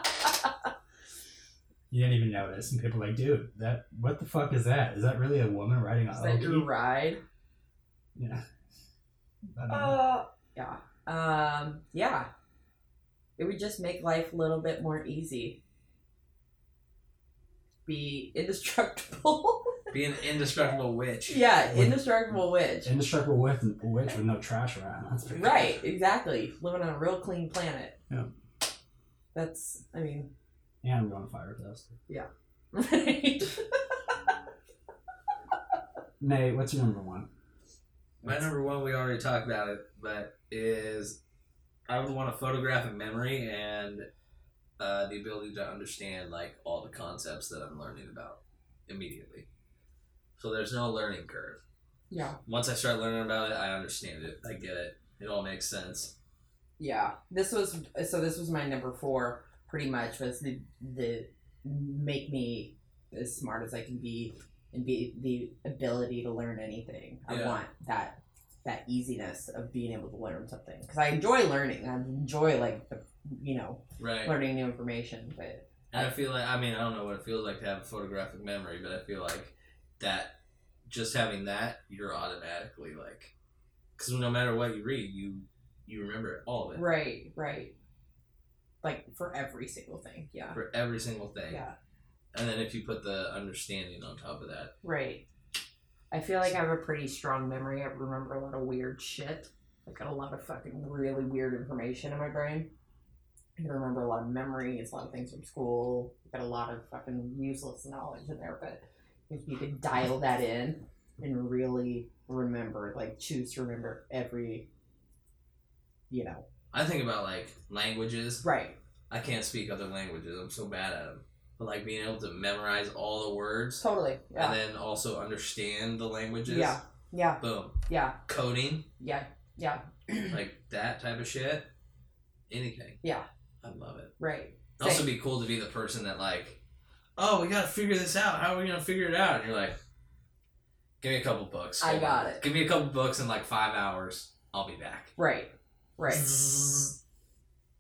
you didn't even notice. And people are like, dude, that, what the fuck is that? Is that really a woman riding a Is that your Hokey? ride? Yeah. I don't know. Uh, yeah. Um, yeah. It would just make life a little bit more easy. Be indestructible. be an indestructible witch. yeah, Would- indestructible witch. Indestructible with witch with no trash around. That's pretty Right, exactly. Living on a real clean planet. Yeah. That's, I mean, Cool. And we're on a fire test. right. Nate, what's your number one? My number one, we already talked about it, but is I would want to photograph a memory and uh, the ability to understand like all the concepts that I'm learning about immediately. So there's no learning curve. Yeah. Once I start learning about it, I understand it. I get it. It all makes sense. Yeah. This was so this was my number four pretty much was the the make me as smart as I can be and be the ability to learn anything. I Yeah. want that that easiness of being able to learn something because I enjoy learning. I enjoy like the, you know Right. learning new information, but And I feel like I mean I don't know what it feels like to have a photographic memory, but I feel like that just having that you're automatically like because no matter what you read, you you remember it, all of it right, right, like for every single thing. Yeah, for every single thing. yeah, And then if you put the understanding on top of that, right. I feel like I have a pretty strong memory. I remember a lot of weird shit. I've got a lot of fucking really weird information in my brain. I can remember a lot of memories, a lot of things from school. I've got a lot of fucking useless knowledge in there, but if you could dial that in and really remember, like choose to remember every, you know, I think about like languages. right, I can't speak other languages. I'm so bad at them. But like being able to memorize all the words totally, and yeah, then also understand the languages. yeah, yeah, Boom. yeah, Coding. yeah, yeah, like that type of shit. Anything. Yeah. I love it. right, It'd also Same. be cool to be the person that like, oh, we gotta figure this out. How are we gonna figure it out? And you're like, give me a couple books. I Hold got on. it. Give me a couple books in like five hours. I'll be back. right, right.